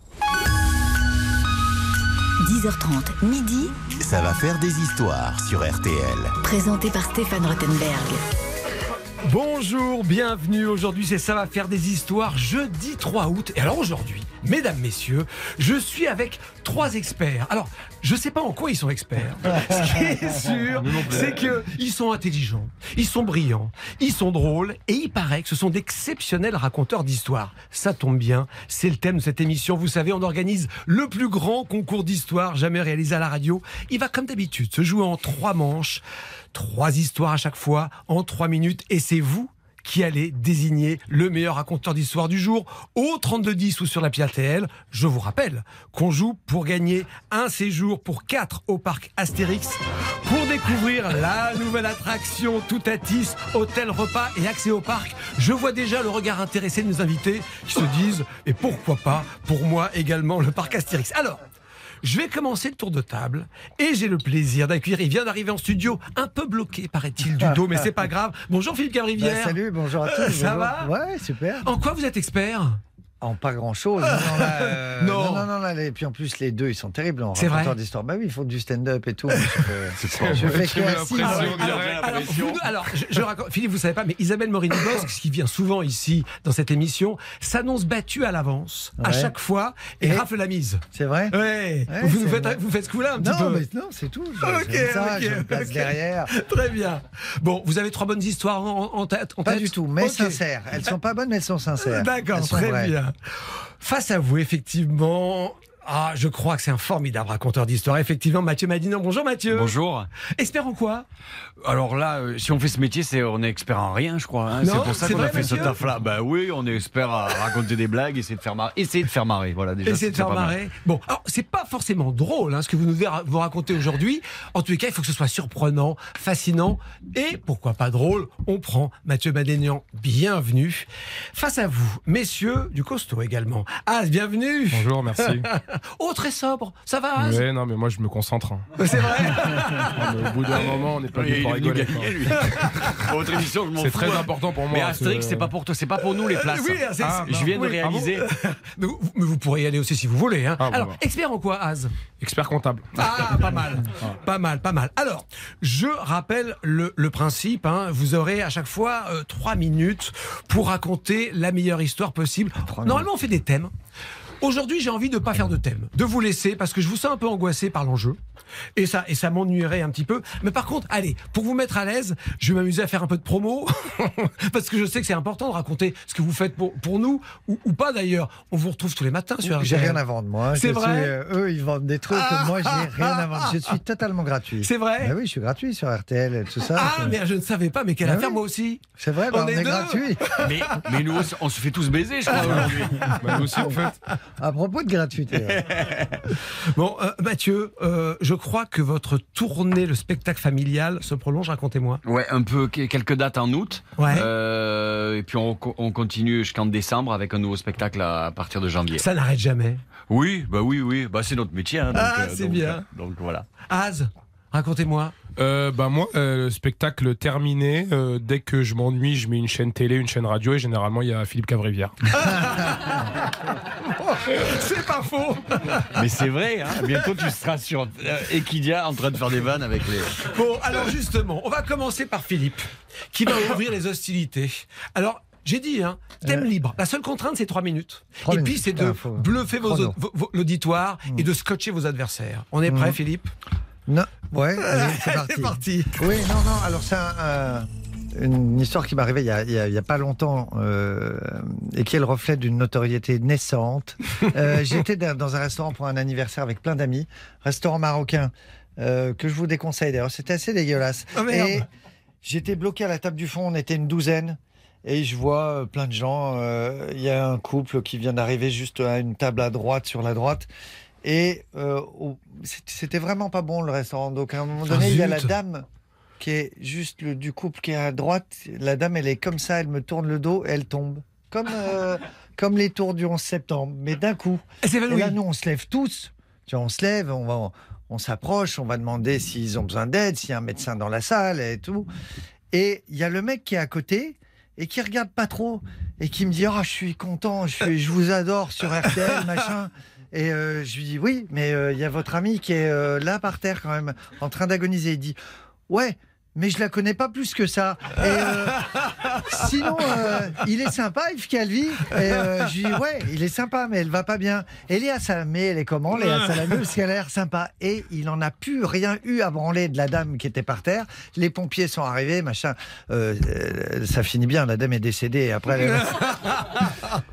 10h30, midi, Ça va faire des histoires sur RTL. présenté par Stéphane Rottenberg. Bonjour, bienvenue. Aujourd'hui, c'est Ça va faire des histoires, jeudi 3 août. Et alors aujourd'hui, mesdames, messieurs, je suis avec trois experts. Alors, je sais pas en quoi ils sont experts. Ce qui est sûr, c'est que ils sont intelligents, ils sont brillants, ils sont drôles et il paraît que ce sont d'exceptionnels raconteurs d'histoires. Ça tombe bien, c'est le thème de cette émission. Vous savez, on organise le plus grand concours d'histoire jamais réalisé à la radio. Il va comme d'habitude se jouer en trois manches. Trois histoires à chaque fois, en trois minutes, et c'est vous qui allez désigner le meilleur raconteur d'histoire du jour au 3210 ou sur la RTL. Je vous rappelle qu'on joue pour gagner un séjour pour quatre au parc Astérix pour découvrir la nouvelle attraction Toutatis, hôtel, repas et accès au parc. Je vois déjà le regard intéressé de nos invités qui se disent et pourquoi pas pour moi également le parc Astérix. Alors, je vais commencer le tour de table et j'ai le plaisir d'accueillir. Il vient d'arriver en studio, un peu bloqué, paraît-il, du dos, mais c'est pas grave. Bonjour Philippe Bah, Cavrivière. salut, bonjour à tous. Euh, ça bonjour. va? Ouais, super. En quoi vous êtes expert? En pas grand chose. Non, non, là, euh, Non. non, non, non, là, les- puis en plus, les deux, ils sont terribles en C'est racontant vrai d'histoire. Bah oui, ils font du stand-up et tout. Je fais, je fais que assis. Ah alors, alors, vous- alors, je, je raconte- Philippe, vous savez pas, mais Isabelle Morini-Bosque, qui vient souvent ici dans cette émission, s'annonce battue à l'avance, à Ouais. chaque fois, et, Et- rafle la mise. C'est vrai Ouais. Ouais, vous, c'est faites, vous faites ce coup-là un petit Non, peu. mais non, c'est tout. Je, Ok, j'aime ça, ok, je me place ok. derrière. Très bien. Bon, vous avez trois bonnes histoires en, en tête en Pas tête du tout, mais Ok. sincères. Elles sont pas bonnes, mais elles sont sincères. D'accord, Elles sont très vraies. bien. Face à vous, effectivement. Ah, je crois que c'est un formidable raconteur d'histoire. Effectivement, Mathieu Madino. Bonjour Mathieu. Bonjour. Expert en quoi? Alors là, euh, si on fait ce métier, c'est on est expert en rien, je crois. hein. Non, C'est pour ça c'est qu'on vrai, a fait ce Mathieu taf-là. Bah oui, on est expert à raconter des blagues, essayer de faire marrer, essayer de faire marrer. Voilà déjà. Essayer de c'est faire pas mal. marrer. Bon, alors c'est pas forcément drôle hein, ce que vous nous devez ra- vous raconter aujourd'hui. En tous les cas, il faut que ce soit surprenant, fascinant et pourquoi pas drôle. On prend Mathieu Madénian. Bienvenue. Face à vous, messieurs du costaud également. Ah, bienvenue. Bonjour, merci. Oh, très sobre. Ça va, Az ouais, non, mais moi je me concentre. hein. C'est vrai. Non, mais au bout d'un moment, on n'est pas venu pour rigoler. gagner, quoi. lui. Votre émission, je m'en C'est très hein. important pour moi. Mais Astérix, c'est pas pour toi, c'est pas pour nous les places. Oui, Ah, Je viens de réaliser. Mais vous, mais vous pourrez y aller aussi si vous voulez. hein. Ah, bon, Alors, bah. expert en quoi, Az? Expert comptable. Ah, pas mal, pas mal, pas mal. Alors, je rappelle le, le principe. hein. Vous aurez à chaque fois euh, trois minutes pour raconter la meilleure histoire possible. Normalement, on fait des thèmes. Aujourd'hui, j'ai envie de pas faire de thème, de vous laisser parce que je vous sens un peu angoissé par l'enjeu et ça et ça m'ennuierait un petit peu. Mais par contre, allez, pour vous mettre à l'aise, je vais m'amuser à faire un peu de promo parce que je sais que c'est important de raconter ce que vous faites pour, pour nous ou, ou pas d'ailleurs. On vous retrouve tous les matins sur J'ai RTL. rien à vendre, moi. C'est vrai suis, euh, Eux, ils vendent des trucs. Ah. Moi, j'ai rien à vendre. Je suis totalement gratuit. C'est vrai Ah oui, je suis gratuit sur RTL et tout ça. Ah, mais je ne savais pas, mais quelle Ah affaire, oui. moi aussi. C'est vrai, On bah, on, est est, deux. gratuit. Mais, mais nous, aussi, on se fait tous baiser, je crois, aujourd'hui. Bah, nous aussi, en fait. À propos de gratuité. ouais. Bon, euh, Mathieu, euh, je crois que votre tournée, le spectacle familial, se prolonge. Racontez-moi. Ouais, un peu, que- quelques dates en août. Ouais. Euh, et puis on, co- on continue jusqu'en décembre avec un nouveau spectacle à, à partir de janvier. Ça n'arrête jamais. Oui, bah oui, oui. Bah c'est notre métier. hein, donc, Ah, c'est bien. donc voilà. Az, racontez-moi. Euh, bah, moi, euh, le spectacle terminé, euh, dès que je m'ennuie, je mets une chaîne télé, une chaîne radio, et généralement, il y a Philippe Cavrivière. C'est pas faux. Mais c'est vrai, hein. bientôt tu seras sur euh, Equidia en train de faire des vannes avec les. Bon, alors justement, on va commencer par Philippe, qui va ouvrir les hostilités. Alors. J'ai dit, hein, thème libre. La seule contrainte, c'est trois minutes. Et minutes. puis, c'est de Ah, faut- bluffer l'auditoire et de scotcher vos adversaires. On est prêt, Mhm. Philippe? Non, ouais, c'est parti. C'est parti. Oui, non, non, alors c'est un, un- une histoire qui m'est arrivée il y a, il y a- il y a pas longtemps euh, et qui est le reflet d'une notoriété naissante. Euh, J'étais dans un restaurant pour un anniversaire avec plein d'amis, restaurant marocain euh, que je vous déconseille d'ailleurs, c'était assez dégueulasse. Oh, et j'étais bloqué à la table du fond, on était une douzaine. Et je vois plein de gens. Il y a un couple qui vient d'arriver juste à une table à droite, sur la droite. Et euh, c'était vraiment pas bon le restaurant. Donc à un moment donné, Ah, il y a la dame qui est juste le, du couple qui est à droite. La dame, elle est comme ça, elle me tourne le dos et elle tombe. Comme, euh, comme les tours du 11 septembre, mais d'un coup. Et là, nous, on se lève tous. Tu vois, on se lève, on va, on s'approche, on va demander s'ils ont besoin d'aide, s'il y a un médecin dans la salle et tout. Et il y a le mec qui est à côté et qui regarde pas trop. et qui me dit Ah, je suis content, je, suis- je vous adore sur RTL, machin. Et euh, je lui dis Oui, mais euh, il y a votre ami qui est euh, là par terre quand même, en train d'agoniser. Il dit Ouais. Mais je la connais pas plus que ça. Et sinon, il est sympa, Yves Calvi. Et je lui dis, ouais, il est sympa, mais elle va pas bien. Et Léa Salamé, elle est comment Léa Salamé, parce qu'elle a l'air sympa. Et il en a plus rien eu à branler de la dame qui était par terre. Les pompiers sont arrivés, machin. Ça finit bien, la dame est décédée. Et après, elle-